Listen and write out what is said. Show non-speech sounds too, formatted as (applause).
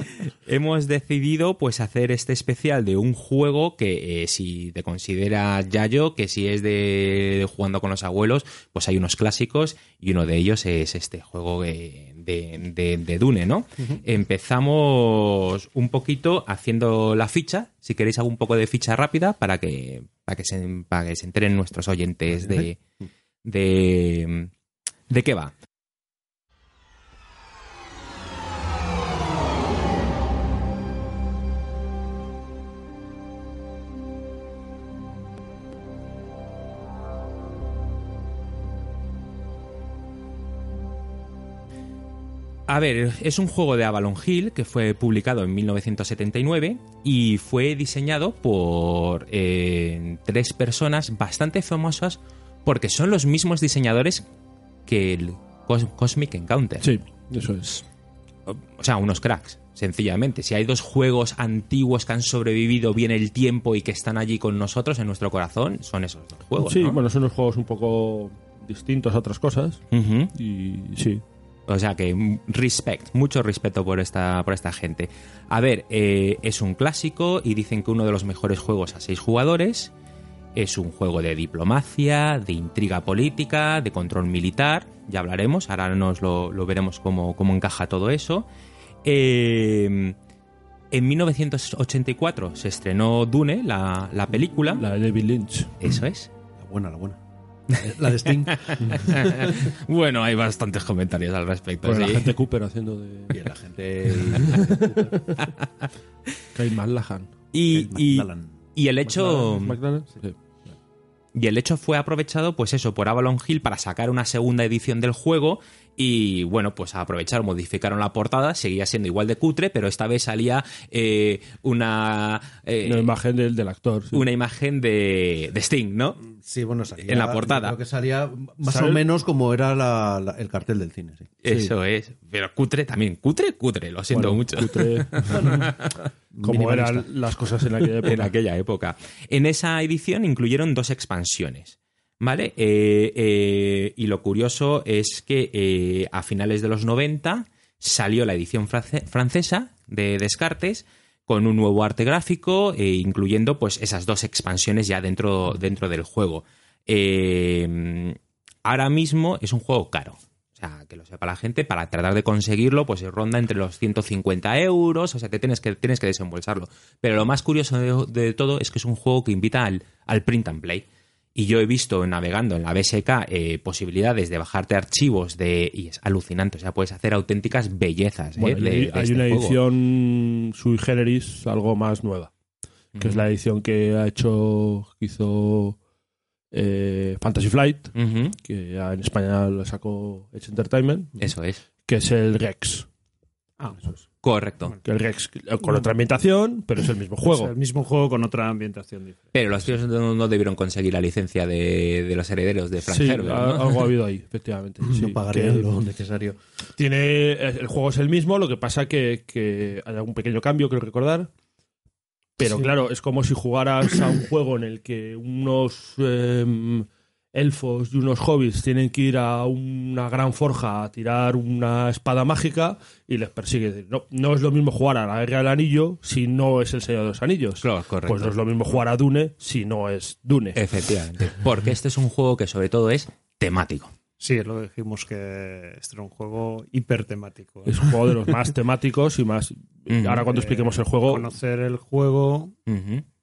Hemos decidido pues hacer este especial de un juego que eh, si te consideras Yayo, que si es de jugando con los abuelos, pues hay unos clásicos y uno de ellos es este juego de, de- de- de Dune, ¿no? Empezamos un poquito haciendo la ficha, si queréis hago un poco de ficha rápida para que, para que, se, para que se enteren nuestros oyentes de, de, de qué va. A ver, es un juego de Avalon Hill que fue publicado en 1979 y fue diseñado por eh, tres personas bastante famosas porque son los mismos diseñadores que el Cos- Cosmic Encounter. Sí, eso es. o sea, unos cracks, sencillamente. Si hay dos juegos antiguos que han sobrevivido bien el tiempo y que están allí con nosotros en nuestro corazón, son esos dos juegos. sí, ¿no? bueno, son unos juegos un poco distintos a otras cosas. Ujú. Y sí. O sea que mm, respect, mucho respeto por esta, por esta gente. A ver, eh, es un clásico y dicen que uno de los mejores juegos a seis jugadores. Es un juego de diplomacia, de intriga política, de control militar. Ya hablaremos, ahora nos lo, lo veremos cómo, cómo encaja todo eso. Eh, en 1984 se estrenó Dune, la, la película. La de David Lynch. Eso es. La buena, la buena. La de Sting. bueno, hay bastantes comentarios al respecto. Con la Pues sí. gente Cooper haciendo de. y la gente. Kyle McLachlan. Y, y- McLaren. y el hecho. McLaren, sí. Y el hecho fue aprovechado, pues eso, por Avalon Hill para sacar una segunda edición del juego. Y bueno, pues aprovecharon, modificaron la portada, seguía siendo igual de cutre, pero esta vez salía eh, una, eh, La imagen del, del actor. sí. una imagen de, de Sting, ¿no? Sí, bueno, salía. En la portada. Creo que salía más ¿Sale? o menos como era la- la- el cartel del cine. sí. Eso es. Pero cutre también, cutre, cutre, lo siento Bueno, mucho. (laughs) cutre. como Minimalista. eran las cosas en aquella época. en aquella época. En esa edición incluyeron dos expansiones. ¿Vale? Eh, eh, y lo curioso es que eh, a finales de los 90 salió la edición france- francesa de Descartes con un nuevo arte gráfico, eh, incluyendo pues esas dos expansiones ya dentro, dentro del juego. Eh, ahora mismo es un juego caro. O sea, que lo sepa la gente, para tratar de conseguirlo, pues ronda entre los 150 euros, o sea, te tienes que, tienes que desembolsarlo. Pero lo más curioso de, de todo es que es un juego que invita al, al print and play. Y yo he visto navegando en la BSK eh, posibilidades de bajarte archivos de. Y es alucinante, o sea, puedes hacer auténticas bellezas. eh, Bueno, de- y de hay este una juego. edición sui generis, algo más nueva. Que es la edición que ha hecho, que hizo eh, Fantasy Flight, Ujú, que ya en España lo sacó Edge Entertainment, Eso es. que es el Rex. Ah, Correcto. Que el Rex eh, con otra ambientación, pero es el mismo O sea, juego. el mismo juego con otra ambientación diferente. Pero los tíos no, no debieron conseguir la licencia de, de los herederos de Frank Sí, Herbert, a- ¿no? algo ha habido ahí, efectivamente. no sí, pagarían que lo necesario. tiene, eh, el juego es el mismo, lo que pasa que, que hay algún pequeño cambio, creo recordar. Pero claro, es como si jugaras a un juego en el que unos eh, elfos y unos hobbits tienen que ir a una gran forja a tirar una espada mágica y les persigue. Es decir, No, no es lo mismo jugar a la guerra del anillo si no es el Señor de los Anillos. Claro, correcto. Pues no es lo mismo jugar a Dune si no es Dune. Efectivamente. Porque este es un juego que sobre todo es temático. Sí, lo dijimos que este era un juego hipertemático. Eh, Es un juego de los más (laughs) temáticos y más... Ujú. Ahora cuando expliquemos el juego... Conocer el juego Ujú.